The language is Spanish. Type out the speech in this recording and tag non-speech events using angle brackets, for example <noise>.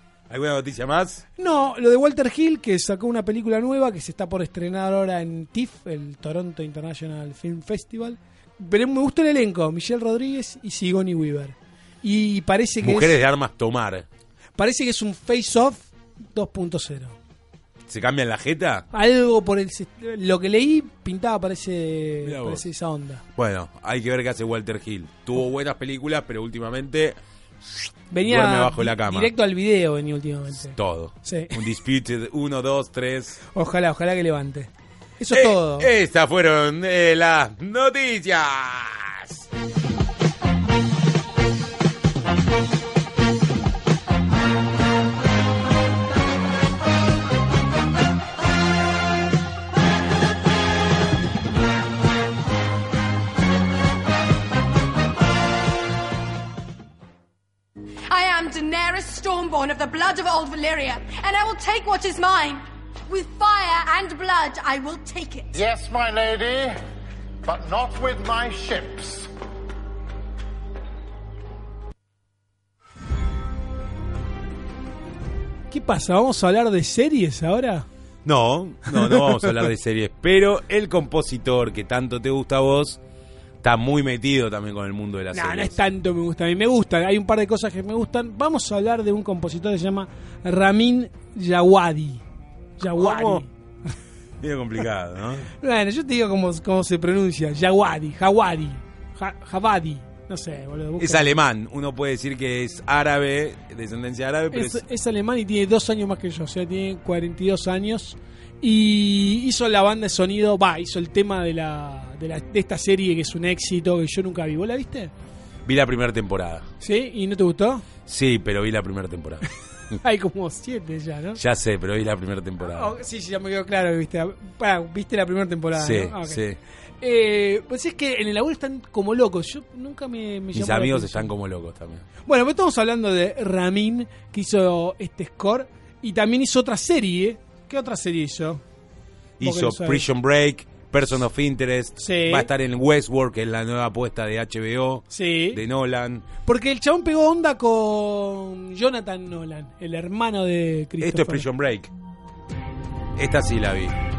¿Alguna noticia más? No, lo de Walter Hill, que sacó una película nueva que se está por estrenar ahora en TIFF, el Toronto International Film Festival. Pero me gustó el elenco, Michelle Rodríguez y Sigourney Weaver. Y parece que, Mujeres es, de armas tomar. parece que es un face-off 2.0. ¿Se cambian la jeta? Algo por el sist- lo que leí pintaba parece, Mirá vos. parece esa onda. Bueno, hay que ver qué hace Walter Hill. Oh. Tuvo buenas películas, pero últimamente Venía Duerme bajo la cama. directo al video venía últimamente. todo. Sí. Un disputed 1, 2, 3. Ojalá, ojalá que levante. Eso Eh, es todo. Estas fueron eh, las noticias. I am Daenerys Stormborn of the blood of old Valyria, and I will take what is mine. With fire and blood, I will take it. Yes, my lady, but not with my ships. ¿Qué pasa? ¿Vamos a hablar de series ahora? No, no, no vamos a hablar de series. Pero el compositor que tanto te gusta a vos está muy metido también con el mundo de las No, no series. es tanto me gusta. A mí me gusta. Hay un par de cosas que me gustan. Vamos a hablar de un compositor que se llama Ramin Yawadi. Yawadi. ¿Cómo? Medio complicado, <laughs> ¿no? Bueno, yo te digo cómo, cómo se pronuncia. Yawadi, Jawadi, Ja- Jawadi. No sé, boludo. busca. Es alemán, uno puede decir que es árabe, descendencia árabe, pero Es, es, es alemán y tiene dos años más que yo, o sea, tiene 42 años. Y hizo la banda de sonido, va, hizo el tema de, la, de, la- de esta serie que es un éxito que yo nunca vi. ¿Vos la viste? vi la primera temporada. ¿Sí? ¿Y no te <laughs> gustó? Sí, pero vi la primera <laughs> temporada. Hay como siete ya, ¿no? Ya sé, pero vi la primera temporada. Oh, sí, sí, ya me quedó claro que viste, pará, viste la primera temporada. Sí, ¿no? Ah, ok. sí. Eh, pues es que en el laburo están como locos. Yo nunca me, me Mis llamó la amigos atención. están como locos también. Bueno, pues estamos hablando de Ramin, que hizo este score. Y también hizo otra serie. ¿Qué otra serie hizo? no Hizo sabés. Prison Break, Person of Interest, Sí. va a estar en Westworld, que es la nueva apuesta de HBO, Sí. de Nolan. Porque el chabón pegó onda con Jonathan Nolan, el hermano de Christopher. Esto es Prison Break. Esta sí la vi.